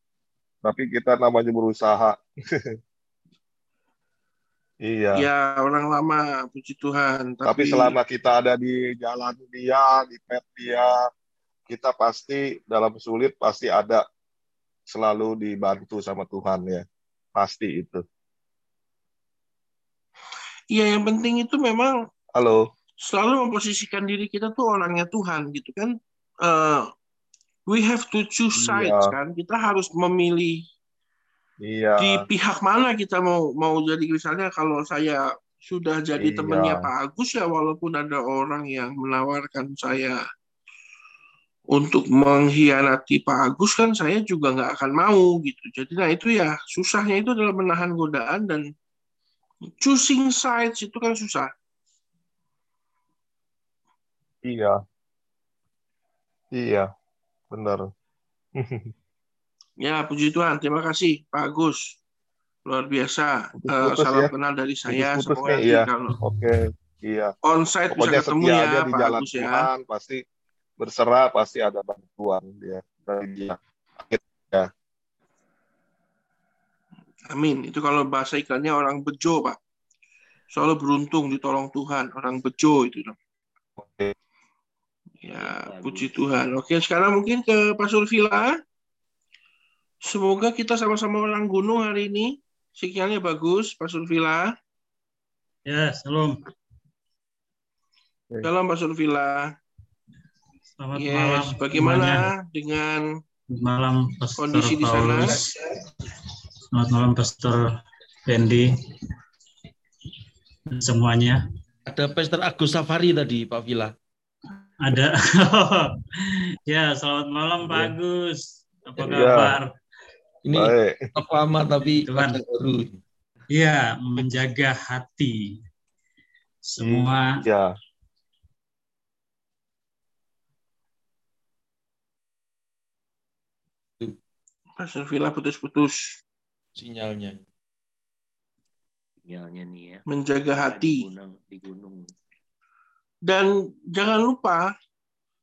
Tapi kita namanya berusaha. Iya. Ya, orang lama, puji Tuhan. Tapi Tapi, selama kita ada di jalan dia, di pet dia, kita pasti dalam sulit pasti ada selalu dibantu sama Tuhan ya. Pasti itu. ya yang penting itu memang Halo. Selalu memposisikan diri kita tuh orangnya Tuhan gitu kan. Eh, we have to choose Iya. sides kan. Kita harus memilih Iya. di pihak mana kita mau mau jadi misalnya kalau saya sudah jadi Iya. temannya Pak Agus ya walaupun ada orang yang menawarkan saya untuk mengkhianati Pak Agus kan saya juga nggak akan mau gitu. Jadi nah itu ya susahnya itu adalah menahan godaan dan choosing sides itu kan susah. Iya. Iya. Benar. Ya puji Tuhan, terima kasih Pak Agus. Luar biasa. Eh, Putus-putus salam ya. kenal dari saya. Nih, nanti iya. kalau Oke. Iya. onsite bisa ketemu ya Pak Agus ya. Tuhan, pasti berserah, pasti ada bantuan dia dari dia. Amin. Itu kalau bahasa iklannya orang bejo, Pak. Soalnya beruntung ditolong Tuhan. Orang bejo itu. Oke. Ya, puji Tuhan. Oke, sekarang mungkin ke Pak Survila. Semoga kita sama-sama orang gunung hari ini. Sinyalnya bagus, Pak Survila. Ya, salam. Salam Pak Survila. Selamat malam. Yes, semuanya. bagaimana dengan Selamat malam, Pastor kondisi di sana? Paulus. Selamat malam, Pastor. Dan semuanya. Ada Pastor Agus Safari tadi, Pak Villa. Ada. ya, selamat malam, Pak Ya. Agus. Apa Ya. kabar? Ini Baik. Lama tapi Tuhan. Baru. Iya, menjaga hati. Semua Ya. Pak Survila putus-putus. Sinyalnya. sinyalnya nih ya. Menjaga Di hati. gunung, di gunung. Dan jangan lupa,